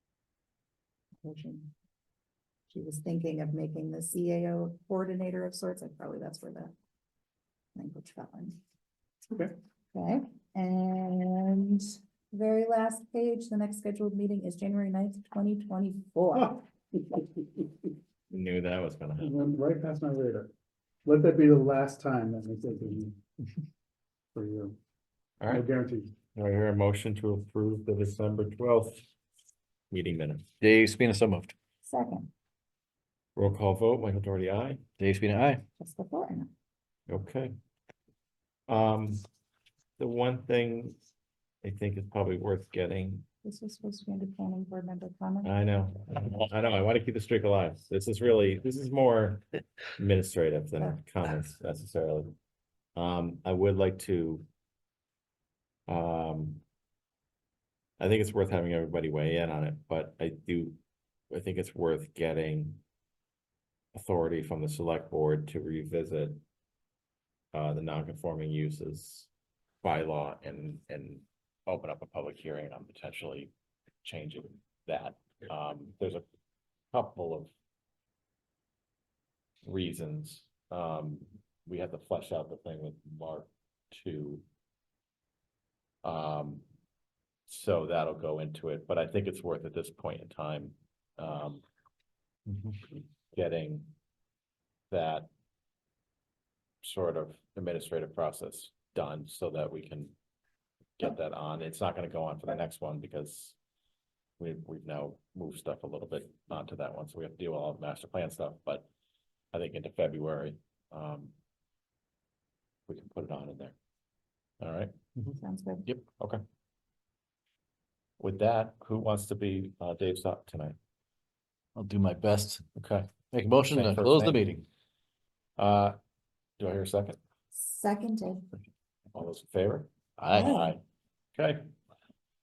Motion. She was thinking of making the CAO coordinator of sorts, and probably that's where the language fell in. Okay. Okay, and very last page, the next scheduled meeting is January 9th, twenty twenty-four. Ah. It Knew that was gonna happen. Went right past my radar. Let that be the last time that makes it for you. All No right, guarantees. do I hear a motion to approve the December twelfth meeting minutes? Dave Spina, so moved. Second, Roll call vote, Michael Doherty, aye. Dave Spina, aye. Jessica Thornton. Okay. Um, the one thing I think is probably worth getting, This was supposed to be under planning board member comment. I know, I know, I want to keep the streak alive. This is really, this is more administrative than comments necessarily. Um, I would like to um, I think it's worth having everybody weigh in on it, but I do, I think it's worth getting authority from the select board to revisit uh, the non-conforming uses bylaw and, and open up a public hearing on potentially changing that. Um, there's a couple of reasons. Um, we have to flesh out the thing with Mark two. Um, so that'll go into it, but I think it's worth at this point in time, um, getting that sort of administrative process done so that we can get that on. It's not gonna go on for the next one because we've, we've now moved stuff a little bit onto that one, so we have to deal with all the master plan stuff, but I think into February, um, we can put it on in there. All right? Sounds good. Yep, okay. With that, who wants to be uh Dave's up tonight? I'll do my best. Okay, Make a motion to Thanks for close the saying. meeting. uh, do I hear a second? Seconded. All those in favor? Aye. Okay.